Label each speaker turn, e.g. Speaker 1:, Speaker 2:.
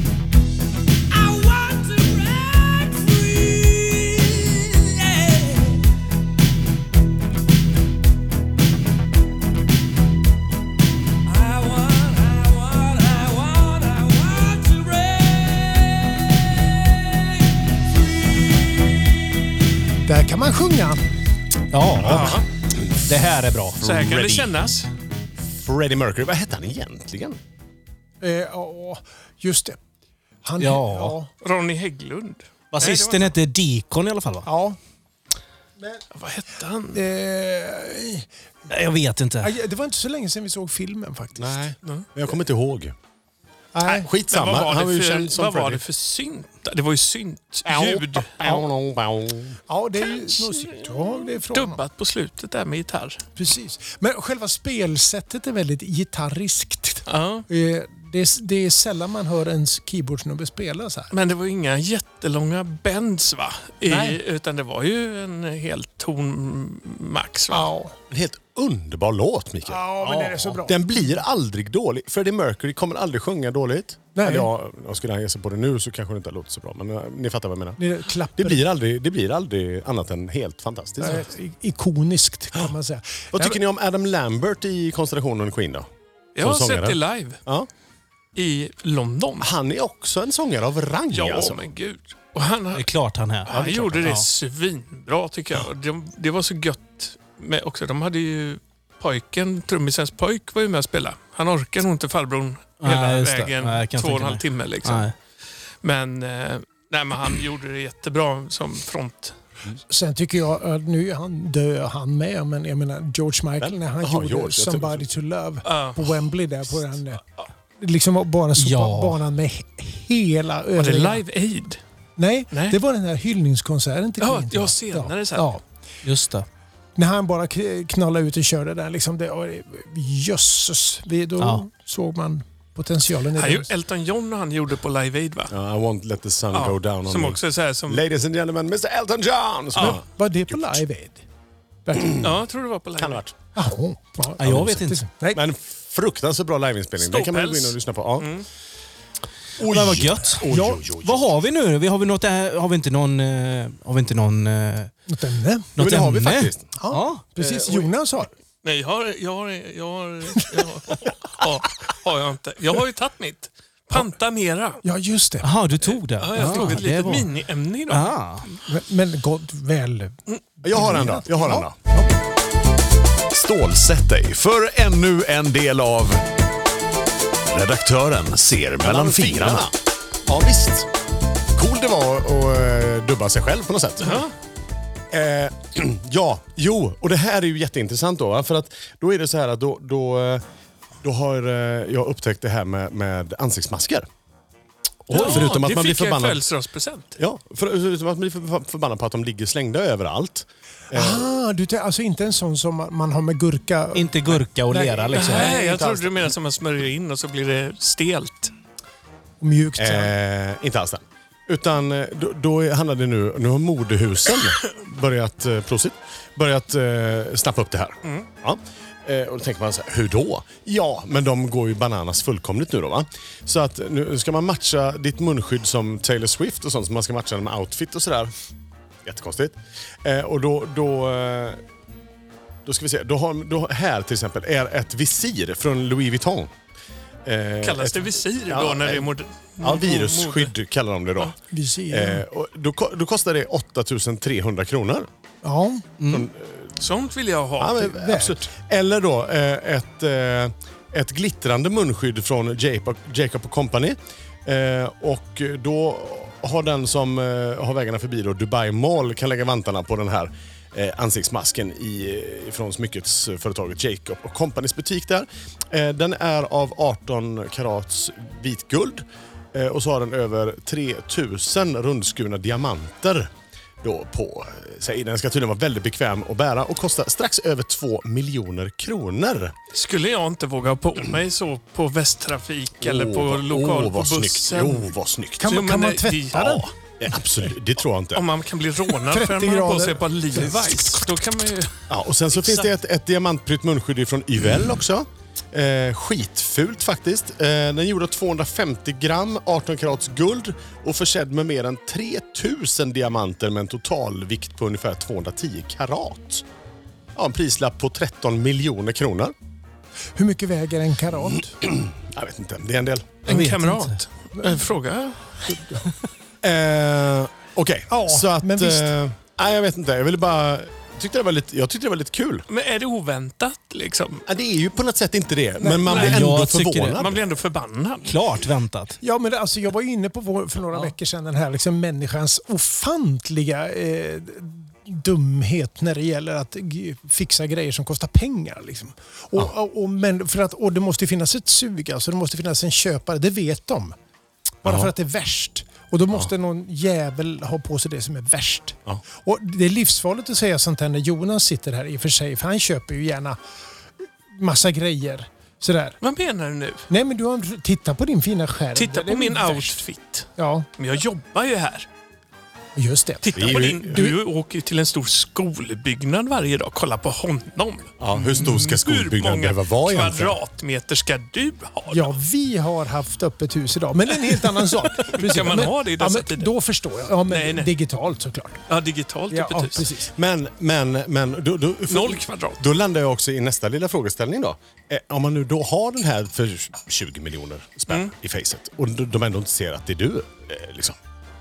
Speaker 1: I want to break free. I want, I want, I want, I want to break free.
Speaker 2: Där kan man sjunga.
Speaker 3: Ja, det här är bra.
Speaker 4: Så här kan det
Speaker 5: Ready.
Speaker 4: kännas.
Speaker 5: Freddie Mercury, vad hette han egentligen?
Speaker 2: Eh, ja, just det. Han,
Speaker 3: Ja.
Speaker 4: Ronny Hägglund.
Speaker 3: Basisten hette Deacon i alla fall va?
Speaker 2: ja.
Speaker 4: Vad hette han?
Speaker 2: Eh,
Speaker 3: Nej, Jag vet inte.
Speaker 2: aj, det var inte så länge sedan vi såg filmen faktiskt.
Speaker 5: Nej, men jag kommer inte ihåg.
Speaker 2: Nej.
Speaker 4: Men
Speaker 5: Skitsamma,
Speaker 4: vad var,
Speaker 5: han var ju
Speaker 4: det
Speaker 5: känd
Speaker 4: för,
Speaker 5: som
Speaker 4: vad var det
Speaker 5: Freddie.
Speaker 4: för synt? Det var ju syntljud.
Speaker 2: Ja, det är ju
Speaker 4: Kanske.
Speaker 2: snurrigt. Ja, det är frågan. om.
Speaker 4: Dubbat på slutet där med gitarr.
Speaker 2: Precis. Men själva spelsättet är väldigt gitarriskt.
Speaker 4: Ja.
Speaker 2: Eh, Det är, det är sällan man hör en keyboardsnubbe spela så här.
Speaker 4: Men det var ju inga jättelånga bends va? I,
Speaker 2: Nej.
Speaker 4: utan det var ju en hel ton max va?
Speaker 2: Ja,
Speaker 5: En helt underbar låt, Mikael.
Speaker 2: ja men den är så bra.
Speaker 5: Den blir aldrig dålig. Freddie Mercury kommer aldrig sjunga dåligt.
Speaker 2: Nej.
Speaker 5: Eller Ja, jag skulle han ge sig på det nu så kanske det inte låter så bra, men eh, ni fattar vad jag menar.
Speaker 2: Det klappar.
Speaker 5: Det blir aldrig, det blir aldrig annat än helt fantastiskt.
Speaker 2: Eh, i- ikoniskt kan man säga.
Speaker 5: Vad
Speaker 2: Ja,
Speaker 5: tycker ni om Adam Lambert i konstellationen Queen då?
Speaker 4: Jag har
Speaker 5: Som
Speaker 4: sett det
Speaker 5: sångare.
Speaker 4: live
Speaker 5: Ja.
Speaker 4: i London.
Speaker 5: Han är också en sångare av rang
Speaker 4: Ja,
Speaker 5: alltså.
Speaker 4: men gud. Och han,
Speaker 3: Det
Speaker 4: han,
Speaker 3: är klart han är.
Speaker 4: han gjorde det
Speaker 3: Ja.
Speaker 4: svinbra tycker jag. Det, det var så gött. Men också, de hade ju pojken, trummisens pojk var ju med och spela. Han orkar nog inte farbrorn hela
Speaker 3: Nej, just det.
Speaker 4: vägen,
Speaker 3: Nej, jag kan
Speaker 4: två och en
Speaker 3: tänka
Speaker 4: halv
Speaker 3: mig.
Speaker 4: timme liksom.
Speaker 3: Nej.
Speaker 4: Men, eh, nej, men han gjorde det jättebra som front.
Speaker 2: Sen tycker jag att nu är han dö han med, men jag menar George Michael när han
Speaker 5: Jaha,
Speaker 2: gjorde
Speaker 5: George, jag tror-
Speaker 2: Somebody to Love
Speaker 4: Ja.
Speaker 2: på Wembley där på den. eh, Liksom var bara sopa
Speaker 3: Ja.
Speaker 2: banan med he- hela
Speaker 4: Var det
Speaker 2: övriga-
Speaker 4: Live Aid?
Speaker 2: Nej,
Speaker 4: Nej.
Speaker 2: det var den här hyllningskonserten till
Speaker 4: Ja,
Speaker 2: Queen, tror
Speaker 4: ja,
Speaker 2: jag.
Speaker 4: senare så här.
Speaker 2: Ja.
Speaker 3: Just det.
Speaker 2: När han bara k- knallade ut och körde där. Liksom det, och, jösses, det, då
Speaker 3: Ja.
Speaker 2: såg man potentialen i
Speaker 4: Han,
Speaker 2: det.
Speaker 4: gjorde- Elton John och han gjorde på Live Aid va?
Speaker 5: Ja, I won't let the sun
Speaker 4: Ja,
Speaker 5: go down on
Speaker 4: som
Speaker 5: me.
Speaker 4: också är så här som...
Speaker 5: Ladies and gentlemen, Mr Elton John! Som
Speaker 4: Ja.
Speaker 2: Var det på Live Aid? Verkligen.
Speaker 4: Ja, jag tror det var på Live
Speaker 5: Kan det
Speaker 4: Aid.
Speaker 5: ha varit.
Speaker 2: Jaha. Ja,
Speaker 3: Mm. Ja, jag vet inte.
Speaker 2: Nej.
Speaker 5: Men fruktansvärt bra liveinspelning. Den kan man gå
Speaker 4: Ståpäls. Mm.
Speaker 5: in och lyssna på. Ja.
Speaker 3: Oj. Men vad gött.
Speaker 5: Oj,
Speaker 3: ja,
Speaker 5: oj, oj, oj.
Speaker 3: Vad har vi nu? Vi har, vi något, äh, har vi inte någon... eh, har vi inte någon... eh,
Speaker 2: Något ämne?
Speaker 3: något
Speaker 5: men det har vi
Speaker 3: ämne?
Speaker 5: faktiskt.
Speaker 3: Ja. eh,
Speaker 2: Precis, Jonas har.
Speaker 4: Nej, jag har... Jag har, jag har, jag har, ja, har jag inte. Jag har ju tagit mitt. Pantamera.
Speaker 2: Ja, just det.
Speaker 3: Jaha, du tog det. Ah,
Speaker 4: Ja, jag tog ett
Speaker 3: det
Speaker 4: litet
Speaker 3: var-
Speaker 4: miniämne idag.
Speaker 3: Ah.
Speaker 2: Men gott väl.
Speaker 5: Jag har en
Speaker 4: Mm.
Speaker 5: då. Jag har en då.
Speaker 6: Stålsätt dig för ännu en del av Redaktören ser mellan fingrarna.
Speaker 5: Ja, visst. Cool det var att eh, dubba sig själv på något sätt. Eh, ja, jo, och det här är ju jätteintressant då. va? För att då är det så här att då, då, eh, då har eh, jag upptäckt det här med, med ansiktsmasker. Och förutom att
Speaker 4: det
Speaker 5: man blir
Speaker 4: fick jag i
Speaker 5: förbannad...
Speaker 4: födelsedagspresent.
Speaker 5: Ja, för- förutom att man blir förba- förbannad på att de ligger slängda överallt.
Speaker 2: Ah, du, tar- alltså inte en sån som man- man har med gurka.
Speaker 3: Inte gurka och
Speaker 2: Nej.
Speaker 3: lera liksom.
Speaker 4: Nej, jag
Speaker 5: inte alls.
Speaker 4: trodde du menade som man smörjer in och så blir det stelt.
Speaker 2: Mjukt. Äh.
Speaker 5: Eh, inte alls den. Utan eh, då, då handlar det nu, nu har modehusen börjat, eh, prosit, börjat eh, snappa upp det här. Ja. Eh, och då tänker man så här, hur då? Ja, men de går ju bananas fullkomligt nu då va. Så att nu ska man matcha ditt munskydd som Taylor Swift och sånt, så man ska matcha den med outfit och sådär. Jättekonstigt. Eh, och då, då, eh, Då ska vi se. Då har, då, här till exempel är ett visir från Louis Vuitton. Eh,
Speaker 4: Kallas
Speaker 5: ett-
Speaker 4: det visir då
Speaker 5: Ja,
Speaker 4: när det är
Speaker 5: eh,
Speaker 4: mod-
Speaker 5: Ja,
Speaker 4: mod-
Speaker 5: virusskydd kallar de det då.
Speaker 2: Vi ser.
Speaker 5: Eh, och då, ko- då kostar det 8300 kronor.
Speaker 2: Ja.
Speaker 4: mode? Sånt vill jag ha.
Speaker 5: Ja, men absolut. Eller då eh, ett, eh, ett glittrande munskydd från Jacob, Jacob Company. Eh, och då har den som eh, har vägarna förbi då, Dubai Mall kan lägga vantarna på den här eh, ansiktsmasken i, från smyckesföretaget Jacob Companys butik där. Eh, den är av 18 karats vitguld eh, och så har den över 3000 rundskurna diamanter då på sig. Den ska tydligen vara väldigt bekväm att bära och kosta strax över 2 miljoner kronor.
Speaker 4: Skulle jag inte våga ha på mig så på västtrafik eller
Speaker 5: Åh,
Speaker 4: på
Speaker 5: vad-
Speaker 4: lokal
Speaker 5: åh,
Speaker 4: på
Speaker 5: vad
Speaker 4: bussen?
Speaker 5: Snyggt. Oh, vad snyggt.
Speaker 2: Kan,
Speaker 4: Jo,
Speaker 2: man, kan
Speaker 4: men,
Speaker 2: man
Speaker 4: eh,
Speaker 2: tvätta
Speaker 4: i-
Speaker 2: den?
Speaker 5: Ja, eh, absolut. Det tror jag inte.
Speaker 4: Om man kan bli rånad för att
Speaker 2: 30
Speaker 4: man har på
Speaker 2: grader.
Speaker 4: sig ett par Levi's. Då kan man ju...
Speaker 5: Ja, och sen så finns det ett, ett diamantprytt munskydd från Yvel också. Eh, skitfult faktiskt. Eh, den är gjord av 250 gram 18 karats guld och försedd med mer än 3000 diamanter med en totalvikt på ungefär 210 karat. Ja, en prislapp på 13 miljoner kronor.
Speaker 2: Hur mycket väger en karat?
Speaker 5: Jag vet inte, det är en del.
Speaker 4: En
Speaker 3: vet
Speaker 4: kamrat. Eh, Fråga.
Speaker 5: Eh, Okej,
Speaker 2: Ja,
Speaker 5: så att...
Speaker 2: men visst.
Speaker 5: eh, nej, jag vet inte. Jag ville bara... Tyckte det var lite, jag tyckte det var lite kul.
Speaker 4: Men är det oväntat liksom?
Speaker 5: Ja, det är ju på något sätt inte det, men man
Speaker 3: Nej.
Speaker 5: blir ändå
Speaker 3: Jag tycker det.
Speaker 5: förvånad.
Speaker 4: Man blir ändå förbannad.
Speaker 3: Klart väntat.
Speaker 2: Ja, men det- alltså, jag var ju inne på vår, för några veckor sedan den här liksom, människans ofantliga eh, dumhet när det gäller att g- fixa grejer som kostar pengar. Liksom. Och, och, och, men för att, och det måste ju finnas ett sug, alltså, det måste finnas en köpare, det vet de. Bara för att det är värst. Och då måste någon jävel ha på sig det som är värst.
Speaker 5: Ja.
Speaker 2: Och det är livsfarligt att säga sånt här när Jonas sitter här i och för sig, för han köper ju gärna massa grejer. Sådär.
Speaker 4: Vad menar du nu?
Speaker 2: Nej men du har, titta på din fina skärm.
Speaker 4: Titta
Speaker 2: Det är
Speaker 4: på min
Speaker 2: värst.
Speaker 4: outfit.
Speaker 2: Ja,
Speaker 4: Men jag jobbar ju här.
Speaker 2: just det.
Speaker 4: Titta
Speaker 5: Det är
Speaker 4: på
Speaker 5: ju-
Speaker 4: din... Du åker ju till en stor skolbyggnad varje dag. Kolla på honom.
Speaker 5: Ja, Mm. hur stor ska
Speaker 4: Hur
Speaker 5: skolbyggnaden
Speaker 4: många
Speaker 5: behöva vara egentligen?
Speaker 4: kvadratmeter ska du ha? då?
Speaker 2: Ja, vi har haft öppet hus idag, men det är en helt annan sak. Precis.
Speaker 4: Kan man
Speaker 2: men,
Speaker 4: ha det i dessa
Speaker 2: ja, men
Speaker 4: tider?
Speaker 2: Då förstår jag. Ja, men
Speaker 4: Nej, nej.
Speaker 2: digitalt såklart.
Speaker 4: ja digitalt typ
Speaker 2: Ja,
Speaker 4: ett hus.
Speaker 2: precis.
Speaker 5: Men, men, men... Då, då, för-
Speaker 4: Noll kvadrat.
Speaker 5: Då landar jag också i nästa lilla frågeställning då. Eh, om man nu då har den här för 20 miljoner spänn i facet och de de ändå inte ser att det är du. Eh, liksom.